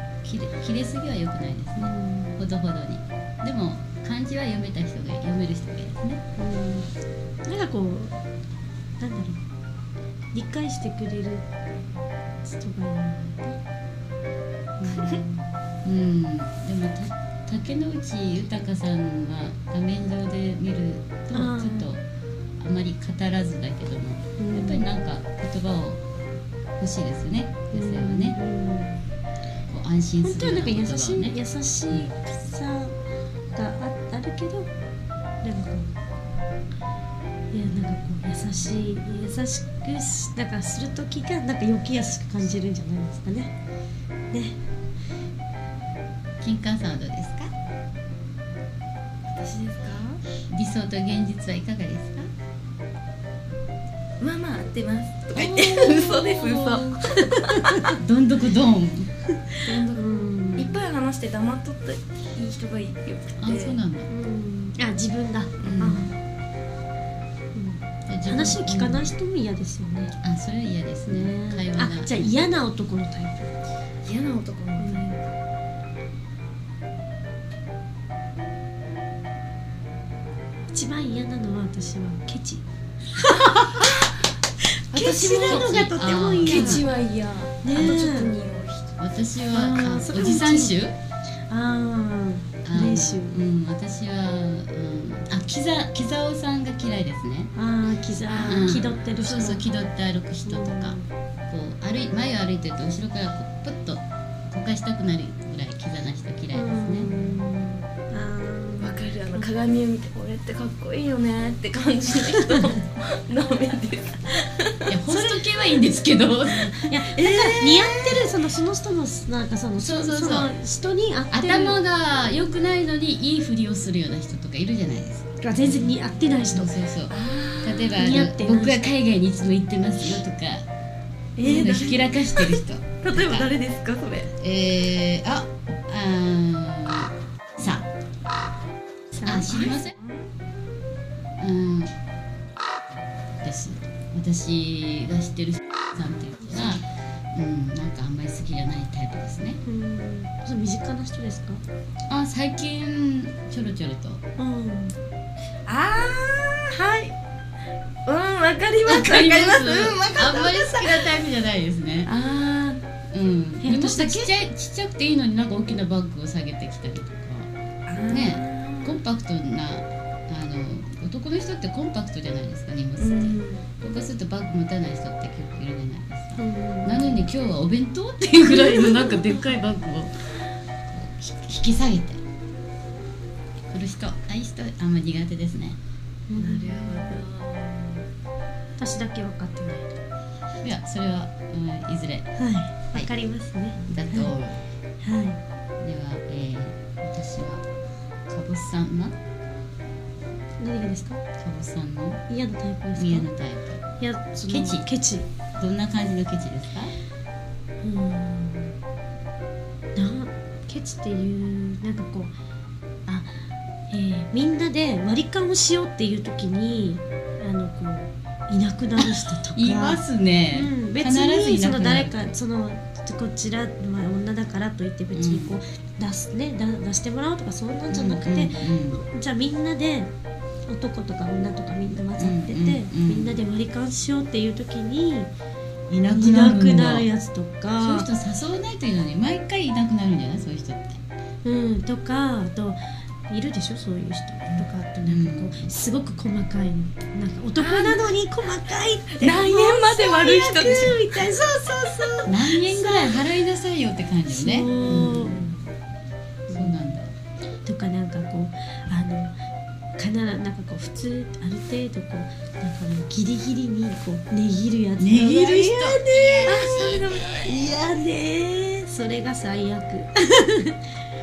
切れ、切れすぎは良くないですね。ほどほどに。でも、漢字は読めた人が、読める人がいいですね。なんかこうなんだろう理解してくれる人がいない、うん、でもた竹野内豊さんは画面上で見るとちあょーっとあまり語らずだけどもやうんっぱりなんか言葉を欲しいですよね女性はね、ねこう安心本す当はるなよんうな言か優葉しをい、ね優しさがああるけどなんかいやなんかこう優しい優しくしなんかする時がなんかよきやすく感じるんじゃないですかねね金管さんはどうですか私ですか理想と現実はいかがですかまあまあ合ってますとか言っおてー嘘です嘘どんどこどんうんいっぱい話して黙っとっていい人がいいよくてあそうなんだ、うんあ自分が、うんあ話を聞かないい人も嫌ですよね。あそれは嫌ですねね会話があじゃあ嫌な男のタイ嫌な男もプ。一番嫌なのは私はケチ。ケチなのがとても嫌。ケチは嫌あとえちょっと匂い私はあーあそれおもじさん臭ああ練習うん、私は、うん、あ、キザ、キザオさんが嫌いですね。あああ気ざうん気取ってる人。そうそう、気取って歩く人とか、こう、歩い、前を歩いてると、後ろから、こう、ぷっと。こかしたくなるぐらい、キザな人嫌いですね。ね。わかるあの鏡を見て俺ってかっこいいよねって感じの人 ダメですいや、ホスト系はいいんですけど。いやなんか似合ってるそのその人のなんかそのそうそうそうの人に合ってる。頭が良くないのに、いいふりをするような人とかいるじゃないですか。が全然似合ってない人そう。そうそう。例えば似合あっての、ない僕は海外にいつも行ってますよとか、えそういうのーひきらかしてる人。誰例えば誰ですかそれえー、あ、あー、さあ。あ、知りません。うん。です。私が知ってるさんっていうのは、うん、なんかあんまり好きじゃないタイプですね。うんそう身近な人ですか。あ、最近ちょろちょろと。うん。あーはいうんわかりますわかりますうんわかあんまり好きなタイプじゃないですね。あうん。えでも私だちけっちゃいちっちゃくていいのになんか大きなバッグを下げてきたりとか、ーねコンパクトなあの男の人ってコンパクトじゃないですか荷物って。うんとかするとバッグ持たない人って結構いるじゃないですか。うんなのに今日はお弁当っていうぐらいのなんかでっかいバッグをひ引き下げてこの人ああいう人あんま苦手ですねうんなるほ私だけ分かってないいやそれは、うん、いずれはい、わかりますねだと思うはでは、えー、私はかぼすさんのかい何がですかぼすさんの嫌なタイプですか家のタイいやそのケチケチプどんな感じのケチですかうんなケチっていうなんかこうあ、えーみんなで割り勘をしようっていう時にあのこういなくなる人とか言いますね、うん、別必ずにいそなのくな誰るかそのこちら、まあ、女だからといって別にこう、出すねだ出してもらおうとかそんなんじゃなくて、うんじゃあみんなで男とか女とかみんな混ざってて、うんうんうんみんなで割り勘しようっていう時にいないなくんだなるやつそとういうか人誘わないというのに毎回いなくなるんじゃないそういう人ってうんとかあといるでしょそういう人とかあとなんかこう、すごく細かいのなんか男なのに細かいって何円まで悪い人でしょもう最悪みたいなそうそうそう何円ぐらい払いなさいよって感じよねそううんそうなんだとかなんかこうあの必ずなんかこう普通ある程度こうなんかもうギリギリにこう値切るやつ値切る人 嫌ねいやねそれが最悪